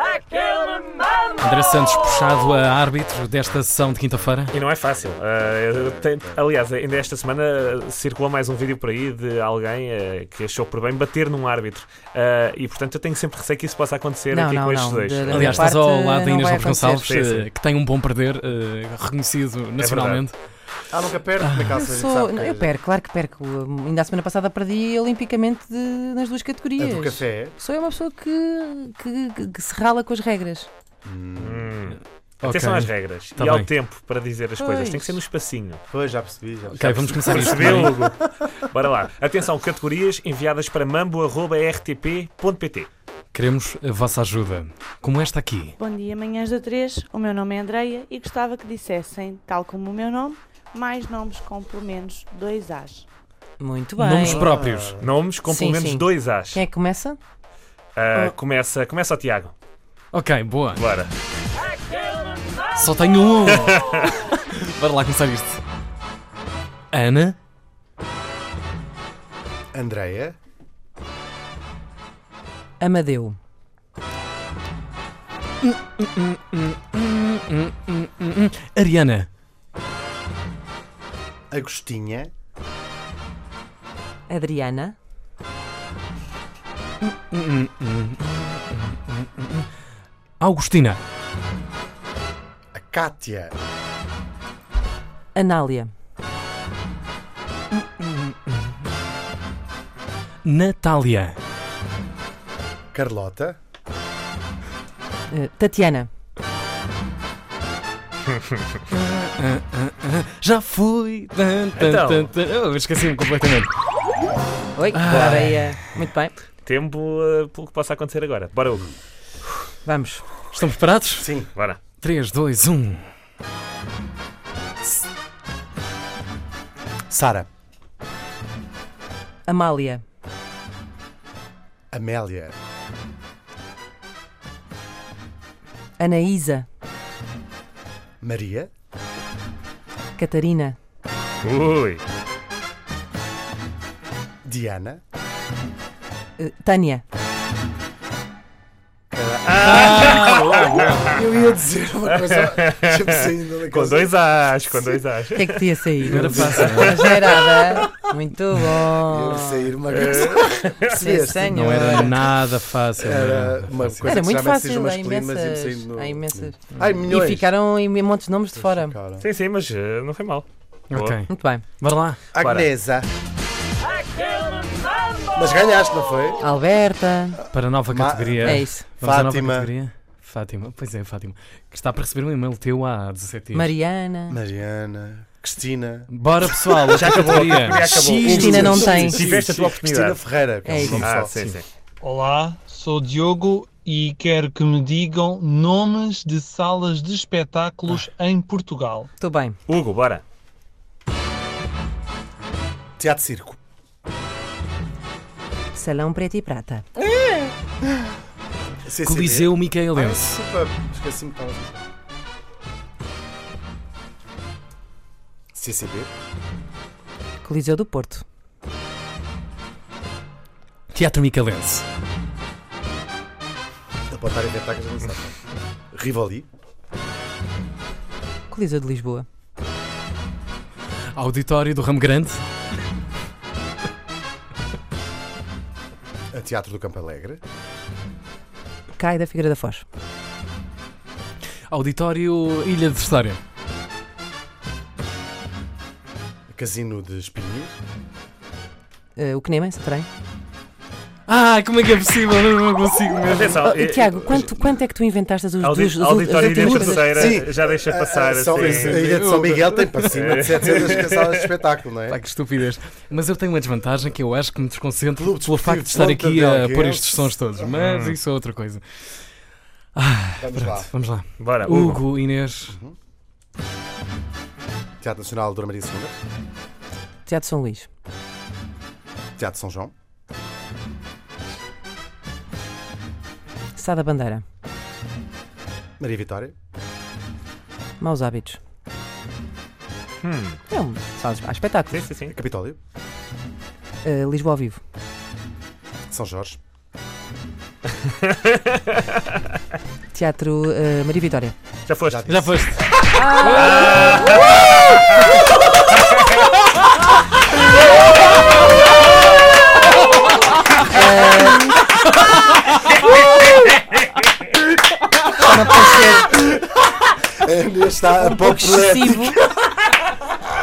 André Santos puxado a árbitro desta sessão de quinta-feira. E não é fácil. Eh, eu tenho- aliás, ainda esta semana eh, circulou mais um vídeo por aí de alguém eh, que achou por bem bater num árbitro. Eh, e portanto eu tenho sempre receio que isso possa acontecer Não, aqui não, com estes não. dois. De- de- Aliás, parte, estás ao lado da não Inês vai Lopes Gonçalves, acontecer, sim, É eh, que tem um bom perder eh, reconhecido nacionalmente. Ah, nunca perde, como é que a Eu, Sérgio sou, sabe não, que eu perco, claro que perco. Ainda a semana passada perdi olimpicamente de- nas duas é categorias. do café. Sou eu uma pessoa que, que- que- que se rala com as regras. Hum. Ok. Atenção às regras Tá e ao bem. tempo para dizer as coisas. Pois. Tem que ser no espacinho. Pois, já percebi. Já percebi. Ok, vamos começar isto. Percebeu, não é? Hugo? Bora lá. Atenção, categorias enviadas para mambo.rtp.pt. Queremos a vossa ajuda. Como esta aqui. Bom dia, manhãs da 3. O meu nome é Andreia e gostava que dissessem, tal como o meu nome, mais nomes com pelo menos dois As. Muito bem. Nomes próprios. Nomes com Sim, pelo menos sim. dois As. Quem é que começa? Ah, começa, começa o Tiago. Ok, boa. Bora. Só tenho um. Bora lá começar isto. Ana, Andreia, Amadeu. Ariana, Agostinha, Adriana. Augustina, a Cátia, Anália. Natália, Carlota, eh, Tatiana. já fui. Tan, tan, Então. tan, tan. Oh, Esqueci-me completamente. Oi, agora é. Muito bem. Tempo ah, pelo que possa acontecer agora. Bora, Hugo. Vamos. Estão preparados? um. sim, Bora. 3, 2, 1. Sara, Amália. Amélia, Anaísa. Maria, Catarina. Ui. Diana, eh, Tânia. Ah, eu ia dizer uma coisa, deixa-me sair da Com coisa. dois As, com dois As. O que é que tinha saído? Era fácil. não é? Gerada. Muito Ia-me Ah. bom. sair uma coisa. Sim, Percebeste? senhor. Não era nada fácil. Era não uma coisa Era que muito geralmente fácil, seja umas há primas, ia-me imensas- sair no- há imensas. Ai, milhões. E ficaram em montes de nomes de fora. Ficaram. Sim, sim, mas eh, não foi mal. Ok, Muito bem. bora lá. Agnesa. Mas ganhaste, não foi? Alberta. Para a nova Ma- categoria. É isso. Vamos à nova Fátima. categoria? Fátima, pois é, Fátima. Que está para receber um e-mail teu há 17 dias. Mariana. Mariana, Cristina, Bora, pessoal, a categoria. Já acabou. Cristina não tem. Tiveste a tua Cristina oportunidade. Ferreira. que É um isso. nome Ah, só. sim, sim. Olá, sou Diogo e quero que me digam nomes de salas de espetáculos em Portugal. Estou bem. Hugo, bora. Teatro Circo, Salão Preto e Prata. CCD. Coliseu Micaelense. Super, esqueci-me que estava a dizer. CCB, Coliseu do Porto. Teatro Micaelense. apontar e tentar que a gente não sabe. Rivoli, Coliseu de Lisboa. Auditório do Ramo Grande. a Teatro do Campo Alegre, Cai da Figueira da Foz. Auditório Ilha de História. Casino de Espinhos, Eh, o Knema, em Santarém. Ah, como é que é possível? Eu não consigo mesmo. Atenção. Oh, eh, Tiago, quanto, quanto é que tu inventaste as, os, audi- dos, os, as auditório Ilha últimas coisas? Terceira Sim. Ah, já deixa passar a, a, São- a assim. É. Ilha de São Miguel tem para cima de 700 salas de espetáculo, não Pá, é? que estupidez. Mas eu tenho uma desvantagem que eu acho que me desconcentro pelo Clube Desportivo facto de estar Ponta aqui Delguense. a pôr estes sons todos. Mas isso é outra coisa. Vamos lá. Vamos lá. Bora, Hugo. Hugo, Inês, Teatro Nacional de Dona Maria II, Teatro São Luís. Teatro São João, Sada Bandeira. Maria Vitória, Maus Hábitos. Hum, É um sala de- há espetáculos. Sim, sim, sim. Capitólio, Eh, Lisboa ao vivo. São Jorge, Teatro eh, Maria Vitória. Já foste. Já disse. Já foste. Para parecer Ainda É, está a pouco Um excessivo.